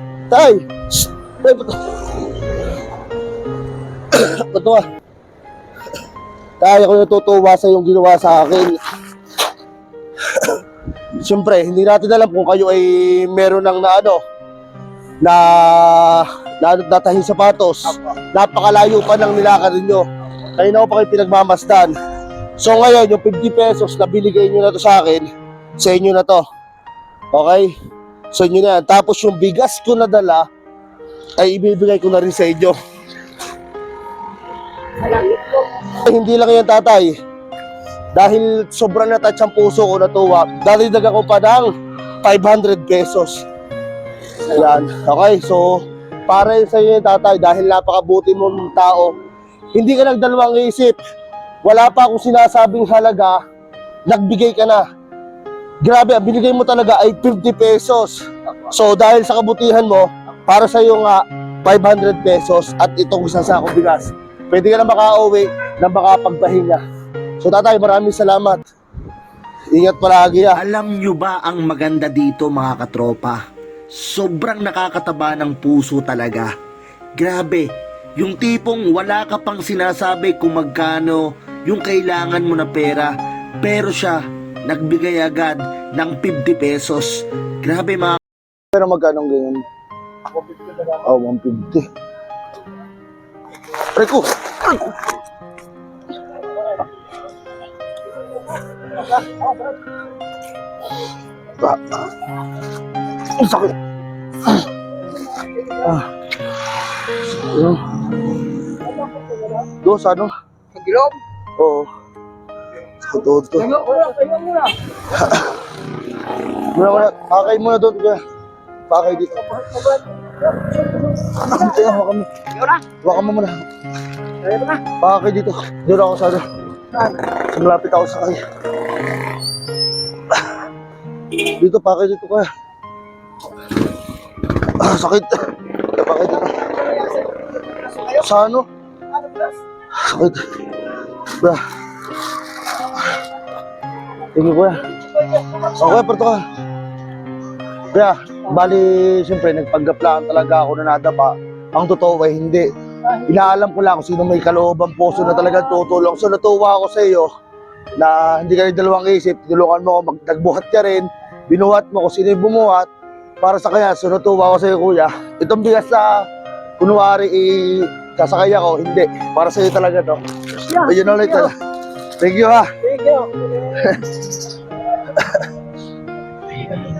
Tay! Shh! Tay, ba't? ba't ba? Tay, ako natutuwa sa yung ginawa sa akin. Siyempre, hindi natin alam kung kayo ay meron ng na ano, na na datahin sapatos. Napakalayo pa ng nilakad ninyo. Kayo na ako pa kayo pinagmamasdan. So ngayon, yung 50 pesos na binigay nyo na to sa akin, sa inyo na to. Okay? So inyo na yan. Tapos yung bigas ko na dala, ay ibibigay ko na rin sa inyo. Ay, hindi lang yan tatay. Dahil sobrang natouch ang puso ko natuwa, dalidagan ko pa ng 500 pesos. Ayan. Okay, so para sa iyo tatay dahil napakabuti mong tao. Hindi ka nagdalawang isip. Wala pa akong sinasabing halaga, nagbigay ka na. Grabe, binigay mo talaga ay 50 pesos. So dahil sa kabutihan mo, para sa iyo nga 500 pesos at itong isang sako bigas. Pwede ka na makauwi na makapagpahinga. So tatay, maraming salamat. Ingat palagi ah. Alam nyo ba ang maganda dito mga katropa? Sobrang nakakataba ng puso talaga. Grabe, yung tipong wala ka pang sinasabi kung magkano yung kailangan mo na pera, pero siya nagbigay agad ng 50 pesos. Grabe mga Pero magkano ganyan? Oh, 150. Reko! Reko! Ah, ah. Ang sakit. Ah. Ano? Dos, ano? Gilom. Oo. Sakit tuhod ko. Tayo muna, tayo muna. Muna, muna. Pakay muna doon. Pakay dito. Mo kami. Tayo na. Baka mo muna. Tayo na. Pakay dito. Doon ako sa ano. Sa malapit ako sa kanya. Dito, pakay dito ka. Ah, sakit. Pakay dito. Sa ano? Sakit. Ba. Tingin ko yan. Okay, parto ka. Kaya, bali, siyempre, nagpanggaplaan talaga ako na nadapa. Ang totoo ay hindi. Inaalam ko lang kung sino may kaloobang puso na talagang tutulong. So natuwa ako sa iyo na hindi ka rin dalawang isip, tulungan mo ako, mag- nagbuhat ka rin, binuhat mo kung sino yung bumuhat, para sa kanya, so natuwa ako sa iyo kuya. Itong bigas na kunwari i sasakay ako, hindi. Para sa iyo talaga to. Ayun ulit. Thank you ha. Thank you.